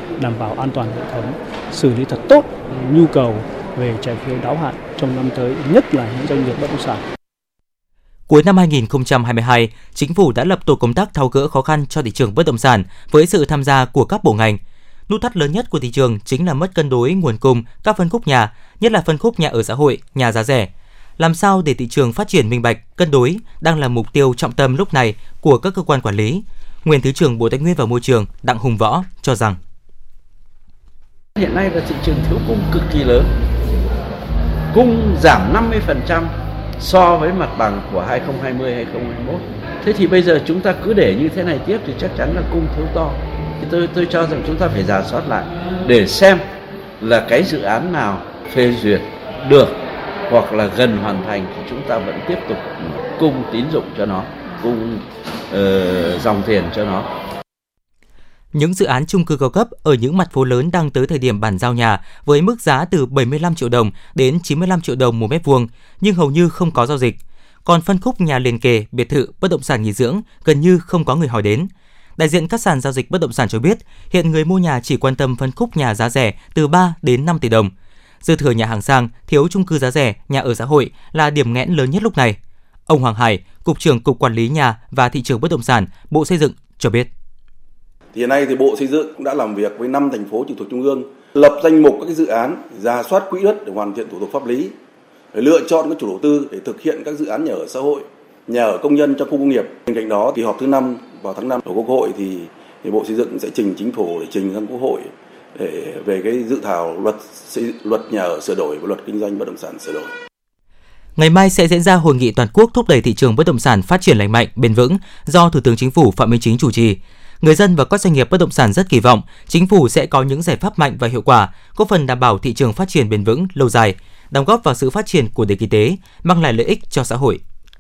đảm bảo an toàn hệ thống, xử lý thật tốt nhu cầu về trái phiếu đáo hạn trong năm tới, nhất là những doanh nghiệp bất động sản. Cuối năm 2022, chính phủ đã lập tổ công tác tháo gỡ khó khăn cho thị trường bất động sản với sự tham gia của các bộ ngành. Nút thắt lớn nhất của thị trường chính là mất cân đối nguồn cung các phân khúc nhà, nhất là phân khúc nhà ở xã hội, nhà giá rẻ. Làm sao để thị trường phát triển minh bạch, cân đối đang là mục tiêu trọng tâm lúc này của các cơ quan quản lý. Nguyên Thứ trưởng Bộ Tài nguyên và Môi trường Đặng Hùng Võ cho rằng Hiện nay là thị trường thiếu cung cực kỳ lớn. Cung giảm 50% so với mặt bằng của 2020 2021. Thế thì bây giờ chúng ta cứ để như thế này tiếp thì chắc chắn là cung thiếu to. Thì tôi tôi cho rằng chúng ta phải giả soát lại để xem là cái dự án nào phê duyệt được hoặc là gần hoàn thành thì chúng ta vẫn tiếp tục cung tín dụng cho nó, cung uh, dòng tiền cho nó những dự án chung cư cao cấp ở những mặt phố lớn đang tới thời điểm bàn giao nhà với mức giá từ 75 triệu đồng đến 95 triệu đồng một mét vuông, nhưng hầu như không có giao dịch. Còn phân khúc nhà liền kề, biệt thự, bất động sản nghỉ dưỡng gần như không có người hỏi đến. Đại diện các sàn giao dịch bất động sản cho biết, hiện người mua nhà chỉ quan tâm phân khúc nhà giá rẻ từ 3 đến 5 tỷ đồng. Dư thừa nhà hàng sang, thiếu chung cư giá rẻ, nhà ở xã hội là điểm nghẽn lớn nhất lúc này. Ông Hoàng Hải, Cục trưởng Cục Quản lý Nhà và Thị trường Bất động sản, Bộ Xây dựng cho biết. Hiện nay thì Bộ Xây dựng cũng đã làm việc với 5 thành phố trực thuộc trung ương, lập danh mục các dự án, ra soát quỹ đất để hoàn thiện thủ tục pháp lý, để lựa chọn các chủ đầu tư để thực hiện các dự án nhà ở xã hội, nhà ở công nhân trong khu công nghiệp. Bên cạnh đó, kỳ họp thứ năm vào tháng 5 của Quốc hội thì, thì Bộ Xây dựng sẽ trình chính phủ để trình sang Quốc hội để về cái dự thảo luật luật nhà ở sửa đổi và luật kinh doanh bất động sản sửa đổi. Ngày mai sẽ diễn ra hội nghị toàn quốc thúc đẩy thị trường bất động sản phát triển lành mạnh, bền vững do Thủ tướng Chính phủ Phạm Minh Chính chủ trì người dân và các doanh nghiệp bất động sản rất kỳ vọng chính phủ sẽ có những giải pháp mạnh và hiệu quả, góp phần đảm bảo thị trường phát triển bền vững lâu dài, đóng góp vào sự phát triển của nền kinh tế, mang lại lợi ích cho xã hội.